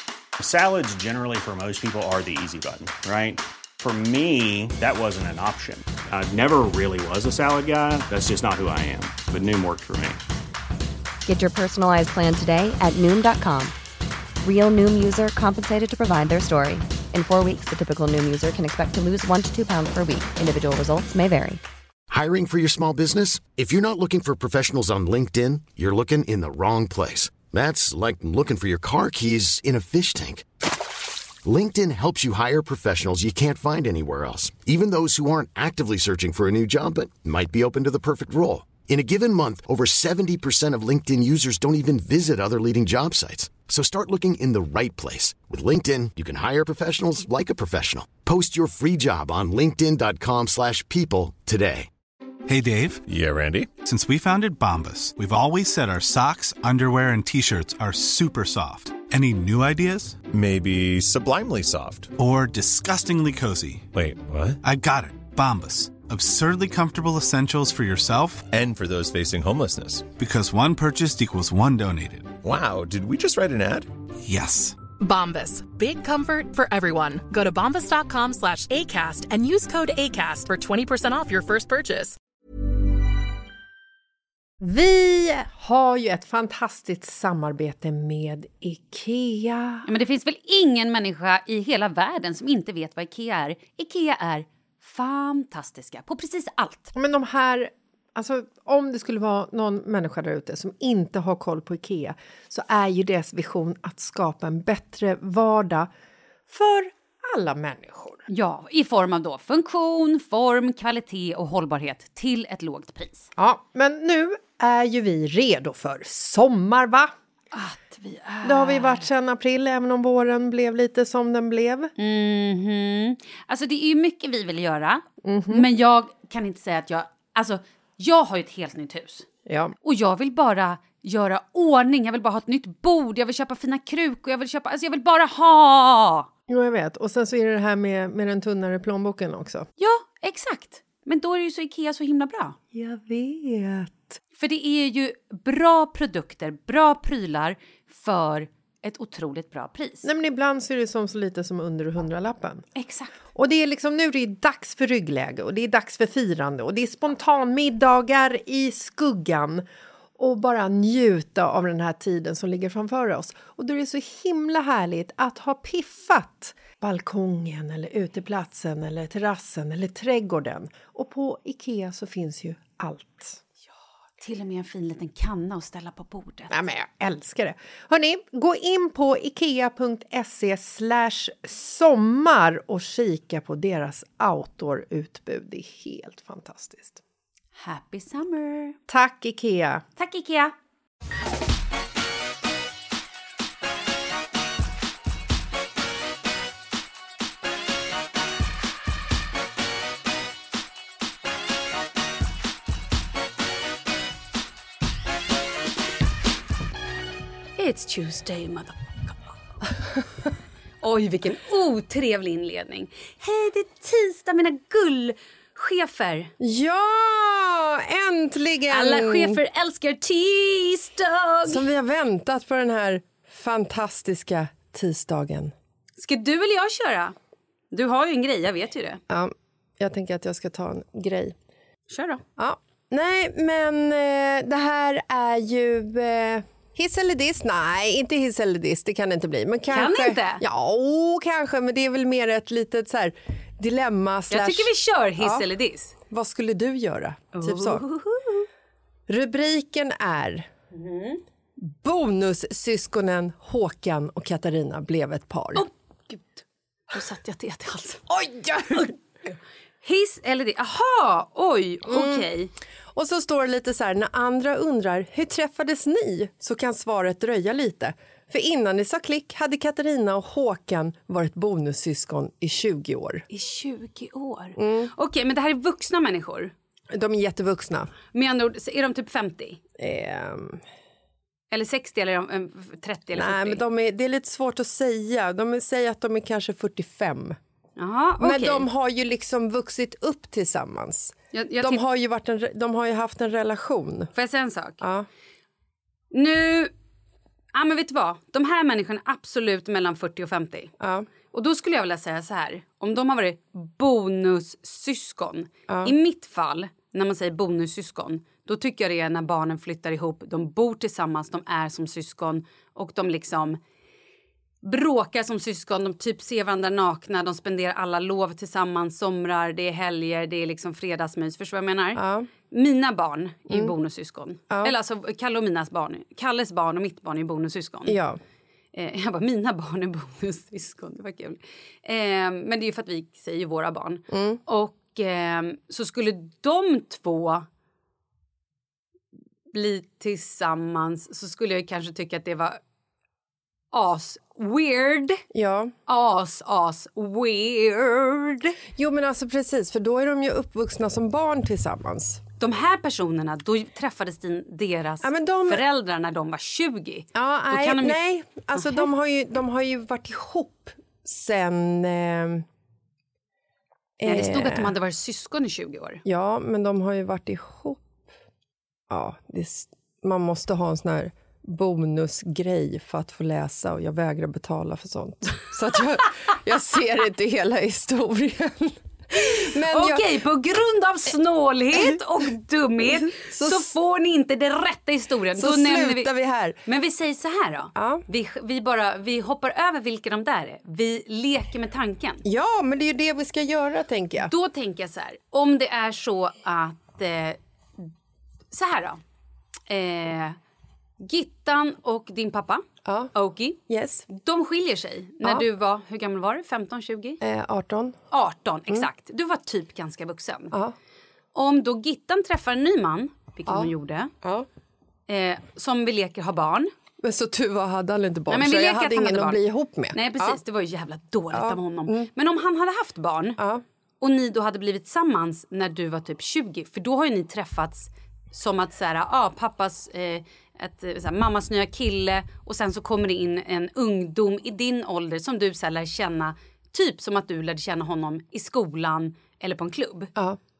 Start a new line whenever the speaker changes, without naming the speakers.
Salads, generally, for most people, are the easy button, right? For me, that wasn't an option. I never really was a salad guy. That's just not who I am. But Noom worked for me.
Get your personalized plan today at Noom.com. Real Noom user compensated to provide their story. In four weeks, the typical Noom user can expect to lose one to two pounds per week. Individual results may vary.
Hiring for your small business? If you're not looking for professionals on LinkedIn, you're looking in the wrong place. That's like looking for your car keys in a fish tank. LinkedIn helps you hire professionals you can't find anywhere else, even those who aren't actively searching for a new job but might be open to the perfect role. In a given month, over 70% of LinkedIn users don't even visit other leading job sites. So start looking in the right place. With LinkedIn, you can hire professionals like a professional. Post your free job on linkedin.com/people slash people today.
Hey Dave,
Yeah, Randy.
since we founded Bombus, we've always said our socks, underwear, and t shirts are super soft. Any new ideas?
Maybe sublimely soft.
Or disgustingly cozy?
Wait, what?
I got it, Bombus. Absurdly comfortable essentials for yourself
And for those facing homelessness.
because one purchased equals one donated.
Wow, did we just write an ad?
Yes.
Bombas. Big comfort for everyone. Go to bombas.com slash ACAST and use code ACAST for 20% off your first purchase.
Vi har ju ett fantastiskt samarbete med IKEA.
Ja, men det finns väl ingen människa i hela världen som inte vet vad IKEA är. IKEA är fantastiska på precis allt.
Men de här... Alltså, om det skulle vara någon människa där ute som inte har koll på Ikea så är ju deras vision att skapa en bättre vardag för alla människor.
Ja, i form av då funktion, form, kvalitet och hållbarhet till ett lågt pris.
Ja, men nu är ju vi redo för sommar, va?
Att vi är...
Det har vi varit sedan april, även om våren blev lite som den blev. Mm.
Mhm. Alltså det är ju mycket vi vill göra, men jag kan inte säga att jag... Alltså, jag har ju ett helt nytt hus.
Ja.
Och jag vill bara göra ordning, jag vill bara ha ett nytt bord, jag vill köpa fina krukor, jag vill köpa... Alltså jag vill bara ha!
Jo, jag vet. Och sen så är det det här med, med den tunnare plånboken också.
Ja, exakt. Men då är ju så Ikea så himla bra.
Jag vet.
För det är ju bra produkter, bra prylar för ett otroligt bra pris.
Nej, men ibland så är det som så lite som under hundralappen.
Exakt.
Och det är liksom nu är det är dags för ryggläge och det är dags för firande och det är spontanmiddagar i skuggan och bara njuta av den här tiden som ligger framför oss. Och då är det så himla härligt att ha piffat balkongen eller uteplatsen eller terrassen eller trädgården. Och på Ikea så finns ju allt.
Till och med en fin liten kanna att ställa på bordet.
Ja, men jag älskar det. Hörni, gå in på ikea.se sommar och kika på deras outdoor-utbud. Det är helt fantastiskt.
Happy summer!
Tack, Ikea!
Tack Ikea! It's Tuesday, motherfucker. Oj, vilken otrevlig inledning. Hej, det är tisdag, mina gullchefer.
Ja, äntligen!
Alla chefer älskar tisdag!
Som vi har väntat på den här fantastiska tisdagen.
Ska du eller jag köra? Du har ju en grej, jag vet ju det.
Ja, jag tänker att jag ska ta en grej.
Kör då.
Ja. Nej, men eh, det här är ju... Eh, hiss eller diss? Nej, inte hiss eller diss. Det kan det inte bli. Men kanske,
inte?
Ja, åh, kanske. Men det är väl mer ett litet så här, dilemma. Slash,
Jag tycker vi kör hiss
Ja.
eller diss.
Vad skulle du göra? Typ så. Rubriken är...
Mm-hmm.
Bonussyskonen Håkan och Katarina blev ett par.
Gud, då satte jag teet i halsen.
Oj!
Hiss eller diss? Aha, oj,
Mm.
okej.
Och så står det lite så här, när andra undrar hur träffades ni? Så kan svaret dröja lite. För innan ni sa klick hade Katarina och Håkan varit bonussyskon i 20 år.
I 20 år.
Mm.
Okej, men det här är vuxna människor.
De är jättevuxna.
Med andra ord, är de typ 50?
Ehm,
Eller 60 eller är de, eh, 30 eller 40?
nej, men de är, det är lite svårt att säga. De är- säger att de är kanske 45.
Jaha,
Men
okej.
de har ju liksom vuxit upp tillsammans.
Jag- jag
de,
tipp-
har ju varit en, re- de har ju haft en relation.
Får jag säga en sak?
Ja.
Nu... Ja, men vet du vad? De här människorna är absolut mellan 40 och 50.
Ja.
Och då skulle jag vilja säga så här. Om de har varit bonussyskon. I mitt fall, när man säger bonussyskon, då tycker jag det är när barnen flyttar ihop, de bor tillsammans, de är som syskon och de liksom bråkar som syskon, de typ ser varandra nakna, de spenderar alla lov tillsammans, somrar, det är helger, det är liksom fredagsmys. Förstår du vad jag menar? Mina barn är ju bonussyskon. Eller alltså Kalle och Minas barn. Kalles barn och mitt barn är ju bonussyskon.
Ja.
Eh, jag bara, mina barn är bonussyskon. Det var kul. Eh, men det är ju för att vi säger ju våra barn.
Mm.
Och ehm, så skulle de två bli tillsammans så skulle jag ju kanske tycka att det var as weird.
ja.
As, as weird.
Jo, men alltså precis, för då är de ju uppvuxna som barn tillsammans.
De här personerna, då träffades din, deras
Ja, men de-
föräldrar när de var 20.
Ja,
Då
nej,
kan de ju-
nej. Alltså, de, har ju, de har ju varit ihop sen... Eh,
Nej, det stod att de hade varit syskon i 20 år.
ja, men de har ju varit ihop. Ja, det, s- man måste ha en sån här bonusgrej för att få läsa och jag vägrar betala för sånt. Så att jag, jag ser inte hela historien. Men jag-
Okej, på grund av snålhet och dumhet så,
Så-
får ni inte den rätta historien.
Så slutar vi här.
Men vi säger så här då.
Ja.
Vi, vi, bara, vi hoppar över vilka de där är. Vi leker med tanken.
Ja, men det är ju det vi ska göra, tänker jag.
Då tänker jag så här. Om det är så att... Eh, så här då. Eh, Gittan och din pappa,
Ja.
Oki,
Yes.
de skiljer sig när
Ja.
du var... Hur gammal var du? 15, 20?
Eh, 18.
18, exakt. Du var typ ganska vuxen.
Mm. Ja.
Om då Gittan träffar en ny man, vilket hon gjorde,
Ja.
eh, som vi leker har barn.
Men så tur var hade han inte barn,
men
så
vi
jag
leker
hade
att han
ingen
hade
att
barn.
bli ihop med. Mm.
Nej precis, det var ju jävla dåligt av honom. Men om han hade haft barn
Ja.
och ni då hade blivit tillsammans när du var typ 20, för då har ju ni träffats som att så här, ah, pappas, eh, ett, eh, så här, mammas nya kille och sen så kommer det in en ungdom i din ålder som du så här, lär känna, typ som att du lärde känna honom i skolan eller på en klubb.
Ja.